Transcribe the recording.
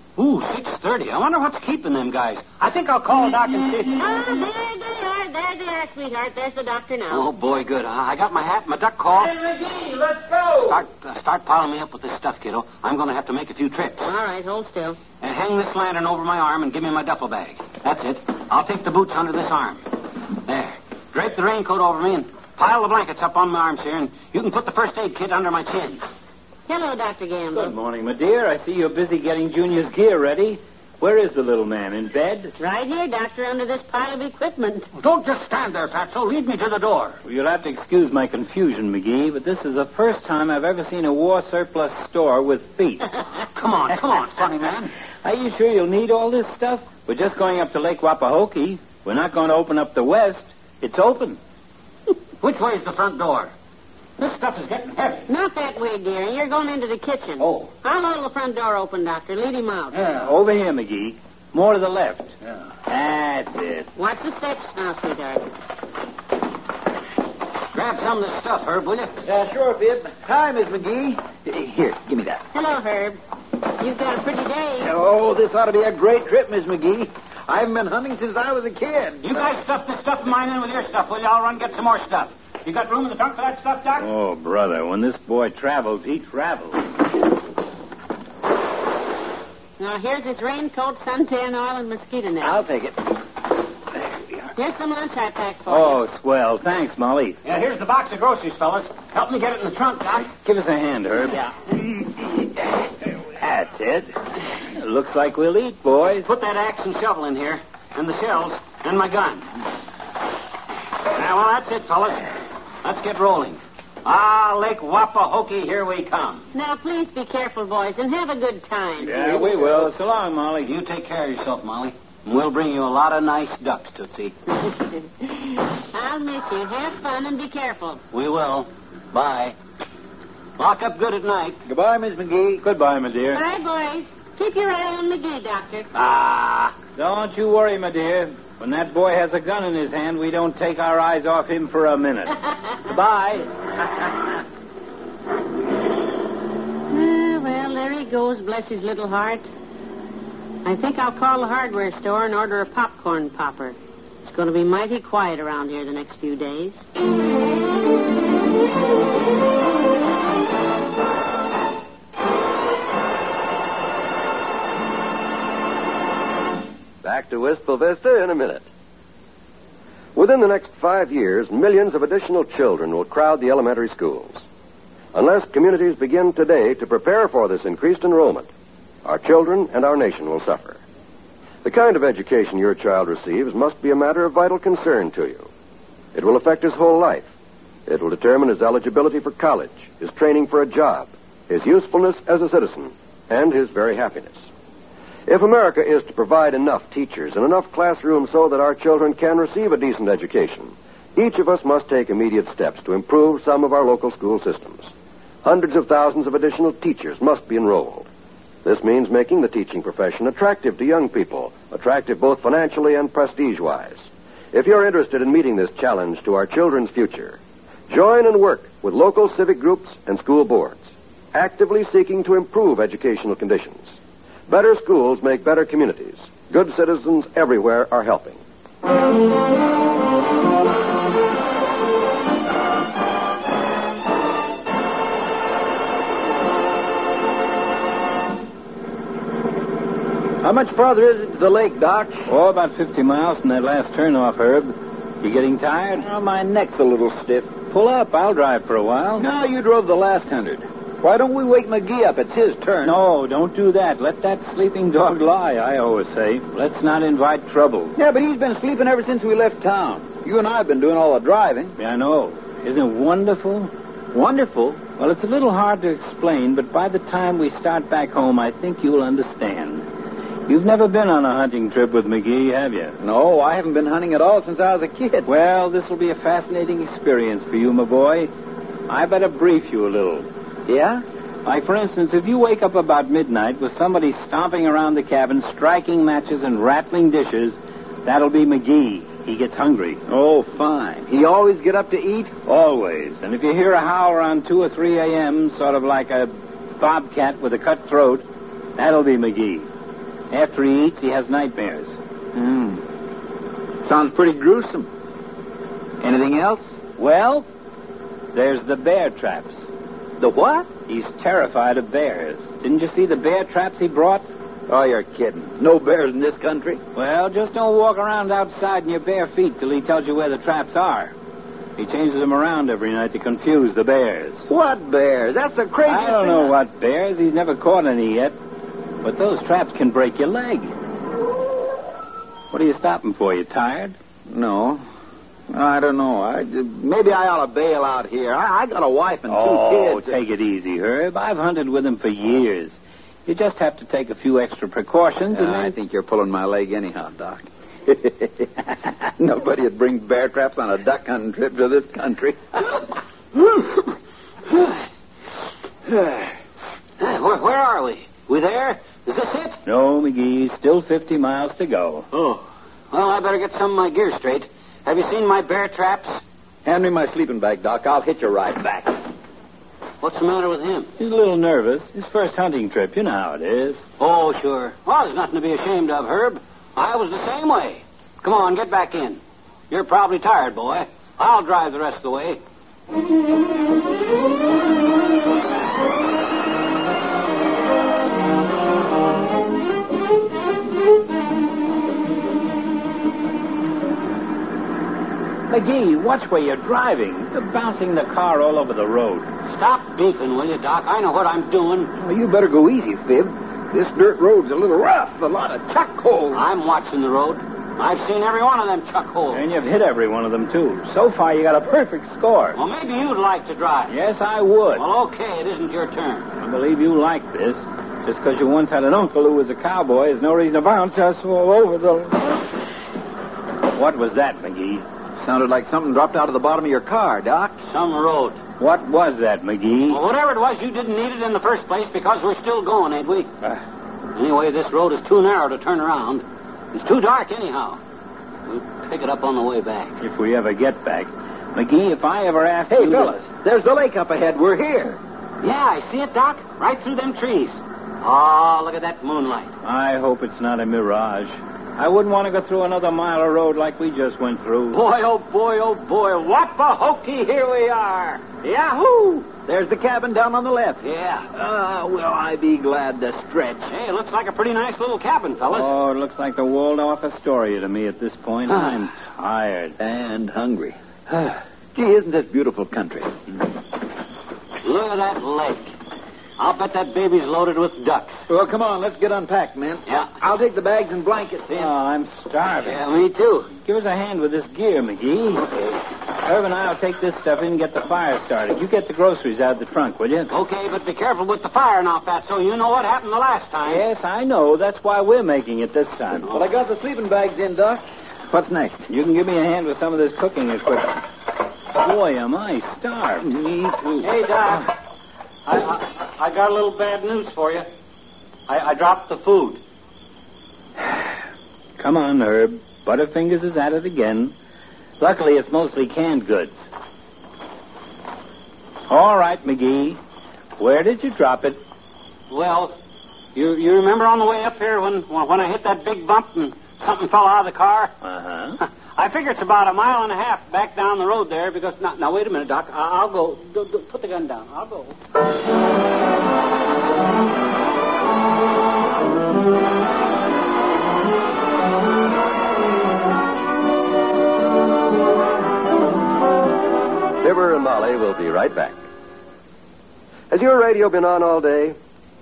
Ooh, six thirty. I wonder what's keeping them guys. I think I'll call Doc and Ah, see. there they are. There they are, sweetheart. There's the doctor now. Oh boy, good. I I got my hat, and my duck call. McGee, let's go. Start, uh, start piling me up with this stuff, kiddo. I'm going to have to make a few trips. Oh, All right, hold still. And hang this lantern over my arm and give me my duffel bag. That's it. I'll take the boots under this arm. There. Drape the raincoat over me and pile the blankets up on my arms here, and you can put the first aid kit under my chin. Hello, Dr. Good Gamble. morning, my dear. I see you're busy getting Junior's gear ready. Where is the little man? In bed? Right here, doctor, under this pile of equipment. Don't just stand there, Fatso. Lead me to the door. Well, you'll have to excuse my confusion, McGee, but this is the first time I've ever seen a war surplus store with feet. Come on, come on, funny man. Are you sure you'll need all this stuff? We're just going up to Lake Wapahokee. We're not going to open up the west. It's open. Which way's the front door? This stuff is getting heavy. Not that way, dearie. You're going into the kitchen. Oh. I'll hold the front door open, doctor. Lead him out. Yeah. Over here, McGee. More to the left. yeah. That's it. Watch the steps now, sweetheart. Grab some of this stuff, Herb, will you? Yeah, sure, Bib. Hi, Miss McGee. Here, give me that. Hello, Herb. You've got a pretty day. Oh, this ought to be a great trip, Miss McGee. I haven't been hunting since I was a kid. You guys stuff this stuff of mine in with your stuff, will you? I'll run and get some more stuff. You got room in the trunk for that stuff, Doc? Oh, brother, when this boy travels, he travels. Now, here's this raincoat, suntan oil, and mosquito net. I'll take it. There we are. Here's some lunch I packed for you. Oh, swell. Thanks, Molly. Yeah, here's the box of groceries, fellas. Help me get it in the trunk, Doc. Give us a hand, Herb. Yeah. That's it. Looks like we'll eat, boys. Put that axe and shovel in here, and the shells, and my gun. Yeah, well, that's it, fellas. Let's get rolling. Ah, Lake Wapahokie, here we come. Now, please be careful, boys, and have a good time. Yeah, we will. So long, Molly. You take care of yourself, Molly. And we'll bring you a lot of nice ducks, Tootsie. I'll miss you. Have fun and be careful. We will. Bye. Lock up good at night. Goodbye, Miss McGee. Goodbye, my dear. Bye, boys. Keep your eye on McGee, Doctor. Ah, Don't you worry, my dear. When that boy has a gun in his hand, we don't take our eyes off him for a minute. Goodbye. Ah, well, there he goes, bless his little heart. I think I'll call the hardware store and order a popcorn popper. It's going to be mighty quiet around here the next few days. Back to Wistful Vista in a minute. Within the next five years, millions of additional children will crowd the elementary schools. Unless communities begin today to prepare for this increased enrollment, our children and our nation will suffer. The kind of education your child receives must be a matter of vital concern to you. It will affect his whole life. It will determine his eligibility for college, his training for a job, his usefulness as a citizen, and his very happiness. If America is to provide enough teachers and enough classrooms so that our children can receive a decent education, each of us must take immediate steps to improve some of our local school systems. Hundreds of thousands of additional teachers must be enrolled. This means making the teaching profession attractive to young people, attractive both financially and prestige wise. If you're interested in meeting this challenge to our children's future, join and work with local civic groups and school boards, actively seeking to improve educational conditions. Better schools make better communities. Good citizens everywhere are helping. How much farther is it to the lake, Doc? Oh, about 50 miles from that last turnoff, Herb. You getting tired? Well, my neck's a little stiff. Pull up. I'll drive for a while. No, you drove the last hundred. Why don't we wake McGee up? It's his turn. No, don't do that. Let that sleeping dog lie, I always say. Let's not invite trouble. Yeah, but he's been sleeping ever since we left town. You and I have been doing all the driving. I know. Isn't it wonderful? Wonderful. Well, it's a little hard to explain, but by the time we start back home, I think you'll understand. You've never been on a hunting trip with McGee, have you? No, I haven't been hunting at all since I was a kid. Well, this will be a fascinating experience for you, my boy. I better brief you a little. Yeah? Like, for instance, if you wake up about midnight with somebody stomping around the cabin, striking matches and rattling dishes, that'll be McGee. He gets hungry. Oh, fine. He always get up to eat? Always. And if you hear a howl around 2 or 3 a.m., sort of like a bobcat with a cut throat, that'll be McGee. After he eats, he has nightmares. Hmm. Sounds pretty gruesome. Anything else? Well, there's the bear traps. The what? He's terrified of bears. Didn't you see the bear traps he brought? Oh, you're kidding. No bears in this country? Well, just don't walk around outside in your bare feet till he tells you where the traps are. He changes them around every night to confuse the bears. What bears? That's the craziest I don't know thing what bears. He's never caught any yet. But those traps can break your leg. What are you stopping for? You tired? No. I don't know. I, maybe I ought to bail out here. I, I got a wife and two oh, kids. take it easy, Herb. I've hunted with him for years. You just have to take a few extra precautions, Yeah, and I then think you're pulling my leg anyhow, Doc. Nobody would bring bear traps on a duck hunting trip to this country. Hey, where, where are we? We there? Is this it? No, McGee, still 50 miles to go. Oh. Well, I better get some of my gear straight. Have you seen my bear traps? Hand me my sleeping bag, Doc. I'll hit you right back. What's the matter with him? He's a little nervous. His first hunting trip, you know how it is. Oh, sure. Well, there's nothing to be ashamed of, Herb. I was the same way. Come on, get back in. You're probably tired, boy. I'll drive the rest of the way. McGee, watch where you're driving. You're bouncing the car all over the road. Stop beeping, will you, Doc? I know what I'm doing. Well, you better go easy, Fib. This dirt road's a little rough. A lot of chuckholes. I'm watching the road. I've seen every one of them chuck holes. And you've hit every one of them, too. So far, you got a perfect score. Well, maybe you'd like to drive. Yes, I would. Well, okay, it isn't your turn. I believe you like this. Just because you once had an uncle who was a cowboy is no reason to bounce us all over the. What was that, McGee? Sounded like something dropped out of the bottom of your car, Doc. Some road. What was that, McGee? Well, whatever it was, you didn't need it in the first place because we're still going, ain't we? Uh, Anyway, this road is too narrow to turn around. It's too dark, anyhow. We'll pick it up on the way back. if we ever get back. McGee, if I ever ask Hey, you... fellas, there's the lake up ahead. We're here. Yeah, I see it, Doc. Right through them trees. Oh, look at that moonlight. I hope it's not a mirage. I wouldn't want to go through another mile of road like we just went through. Boy, oh boy, oh boy. What the hokey, here we are. Yahoo! There's the cabin down on the left. Yeah. Ah, will I be glad to stretch. Hey, looks like a pretty nice little cabin, fellas. Oh, it looks like the Waldorf Astoria to me at this point. Ah. I'm tired. And hungry. Gee, isn't this beautiful country? Look at that lake. I'll bet that baby's loaded with ducks. Well, come on, let's get unpacked, men. Yeah. I'll take the bags and blankets. Oh, I'm starving. Yeah, me too. Give us a hand with this gear, McGee. Irv and I'll take this stuff in and get the fire started. You get the groceries out of the trunk, will you? Okay, but be careful with the fire now, Fatso. You know what happened the last time. Yes, I know. That's why we're making it this time. Well, I got the sleeping bags in, Doc. What's next? You can give me a hand with some of this cooking equipment. Boy, am I starved. Me too. Hey, Doc. I, I, I got a little bad news for you. I, I dropped the food. Come on, Herb. Butterfingers is at it again. Luckily, it's mostly canned goods. All right, McGee. Where did you drop it? Well, you you remember on the way up here when when when I hit that big bump and something fell out of the car? Uh-huh. Uh I figure it's about a mile and a half back down the road there because now, now wait a minute, Doc. I, I'll go. Go- go- Put the gun down. I'll go. Fibber and Molly will be right back. Has your radio been on all day?